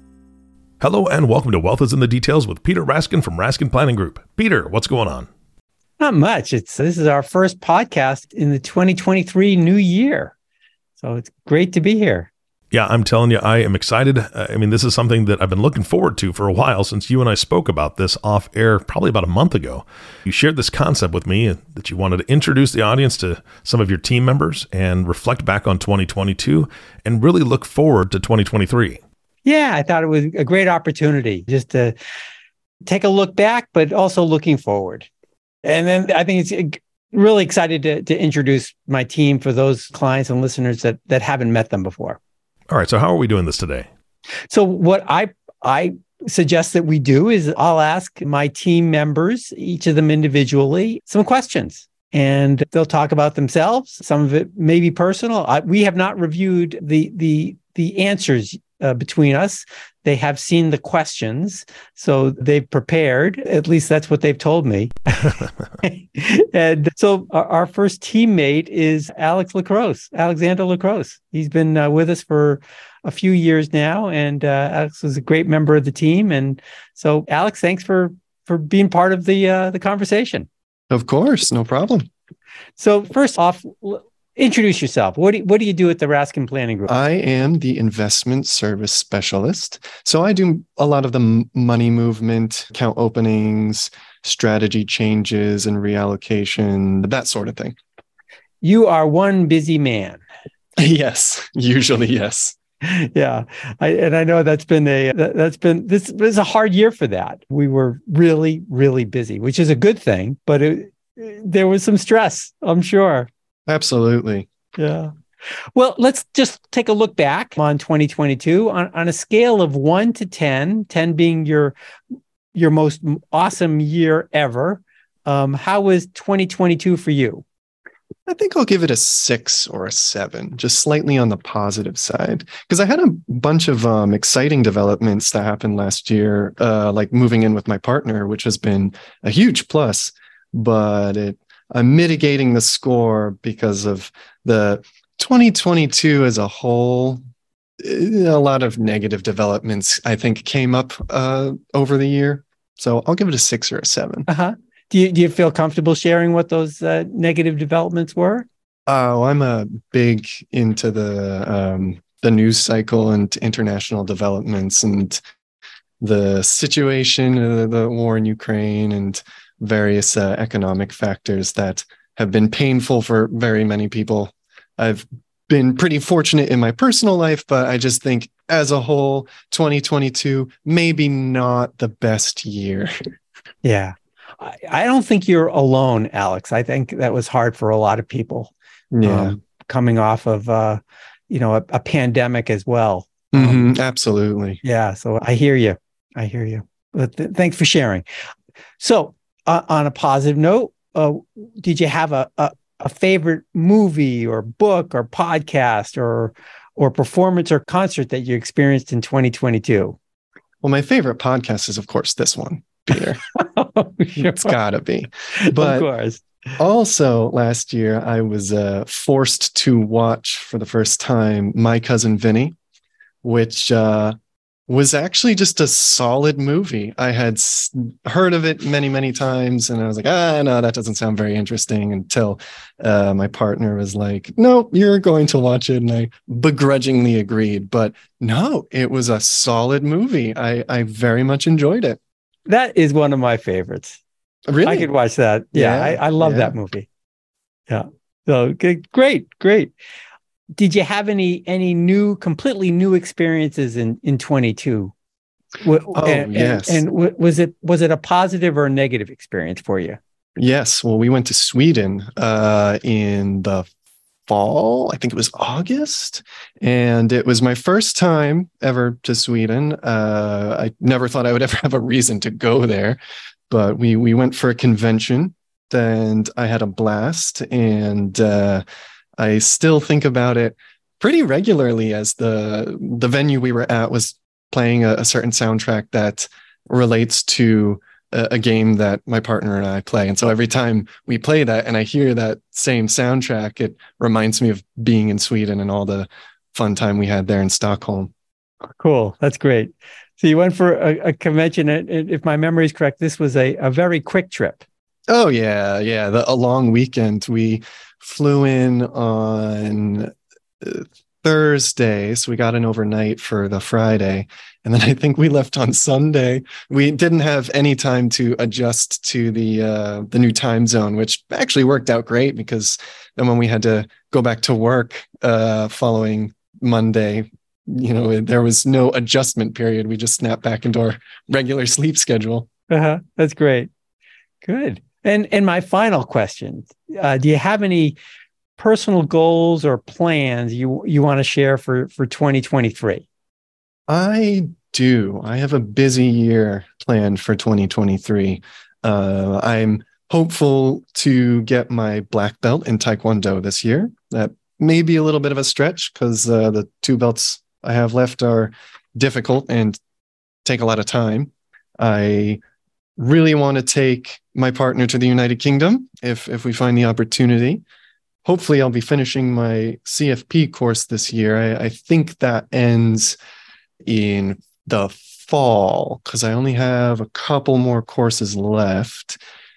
Hello and welcome to Wealth is in the Details with Peter Raskin from Raskin Planning Group. Peter, what's going on? Not much. It's this is our first podcast in the 2023 new year. So it's great to be here. Yeah, I'm telling you, I am excited. Uh, I mean, this is something that I've been looking forward to for a while since you and I spoke about this off air probably about a month ago. You shared this concept with me that you wanted to introduce the audience to some of your team members and reflect back on 2022 and really look forward to 2023. Yeah, I thought it was a great opportunity just to take a look back, but also looking forward. And then I think it's really excited to, to introduce my team for those clients and listeners that, that haven't met them before. All right. So how are we doing this today? So what I I suggest that we do is I'll ask my team members, each of them individually, some questions. And they'll talk about themselves. Some of it may be personal. I, we have not reviewed the the the answers uh, between us. They have seen the questions, so they've prepared. At least that's what they've told me. and so our, first teammate is Alex Lacrosse, Alexander Lacrosse. He's been uh, with us for a few years now, and uh, Alex was a great member of the team. And so, Alex, thanks for for being part of the uh, the conversation. Of course, no problem. So first off, introduce yourself. What do you, what do you do at the Raskin Planning Group? I am the investment service specialist. So I do a lot of the money movement, account openings, strategy changes and reallocation, that sort of thing. You are one busy man. yes, usually yes. yeah I, and i know that's been a that's been this was a hard year for that we were really really busy which is a good thing but it, there was some stress i'm sure Absolutely. Yeah. Well, let's just take a look back on 2022 on, on a scale of one to 10, 10 being your your most awesome year ever. Um, how was 2022 for you? I think I'll give it a six or a seven, just slightly on the positive side. Because I had a bunch of um, exciting developments that happened last year, uh, like moving in with my partner, which has been a huge plus. But it I'm mitigating the score because of the 2022 as a whole. Eh, a lot of negative developments, I think, came up uh, over the year. So I'll give it a six or a seven. Uh huh. Do you do you feel comfortable sharing what those uh, negative developments were? Oh, I'm a big into the um, the news cycle and international developments and the situation, uh, the war in Ukraine, and various uh, economic factors that have been painful for very many people. I've been pretty fortunate in my personal life, but I just think as a whole, 2022, maybe not the best year. Yeah. I don't think you're alone, Alex. I think that was hard for a lot of people. Yeah. Um, coming off of, uh, you know, a, a pandemic as well. Mm-hmm, um, absolutely. Yeah. So I hear you. I hear you. But th- thanks for sharing. So uh, on a positive note, uh, did you have a, a, a favorite movie or book or podcast or or performance or concert that you experienced in 2022? Well, my favorite podcast is, of course, this one, Peter. oh, sure. It's got to be. But of course. Also, last year, I was uh, forced to watch for the first time My Cousin Vinny, which uh, was actually just a solid movie. I had heard of it many, many times, and I was like, ah, no, that doesn't sound very interesting. Until uh, my partner was like, no, you're going to watch it, and I begrudgingly agreed. But no, it was a solid movie. I I very much enjoyed it. That is one of my favorites. Really, I could watch that. Yeah, yeah I, I, love yeah. that movie. Yeah. So great, great did you have any any new completely new experiences in in 22 oh and, yes and, and, was it was it a positive or a negative experience for you yes well we went to sweden uh in the fall. I think it was August. And it was my first time ever to Sweden. Uh, I never thought I would ever have a reason to go there, but we, we went for a convention and I had a blast. And uh, I still think about it pretty regularly as the, the venue we were at was playing a, a certain soundtrack that relates to a, game that my partner and I play. And so every time we play that and I hear that same soundtrack, it reminds me of being in Sweden and all the fun time we had there in Stockholm. Cool. That's great. So you went for a, a convention. And if my memory is correct, this was a, a very quick trip. Oh yeah, yeah. The, a long weekend. We flew in on uh, Thursday, so we got an overnight for the Friday, and then I think we left on Sunday. We didn't have any time to adjust to the uh, the new time zone, which actually worked out great because then when we had to go back to work uh, following Monday, you know, there was no adjustment period. We just snapped back into our regular sleep schedule. Uh-huh. That's great. Good. And and my final question: uh, Do you have any personal goals or plans you you want to share for for 2023? I do. I have a busy year planned for 2023. Uh, I'm hopeful to get my black belt in Taekwondo this year. That may be a little bit of a stretch because uh, the two belts I have left are difficult and take a lot of time. I really want to take my partner to the United Kingdom if if we find the opportunity hopefully I'll be finishing my CFP course this year. I, I think that ends in the fall because I only have a couple more courses left,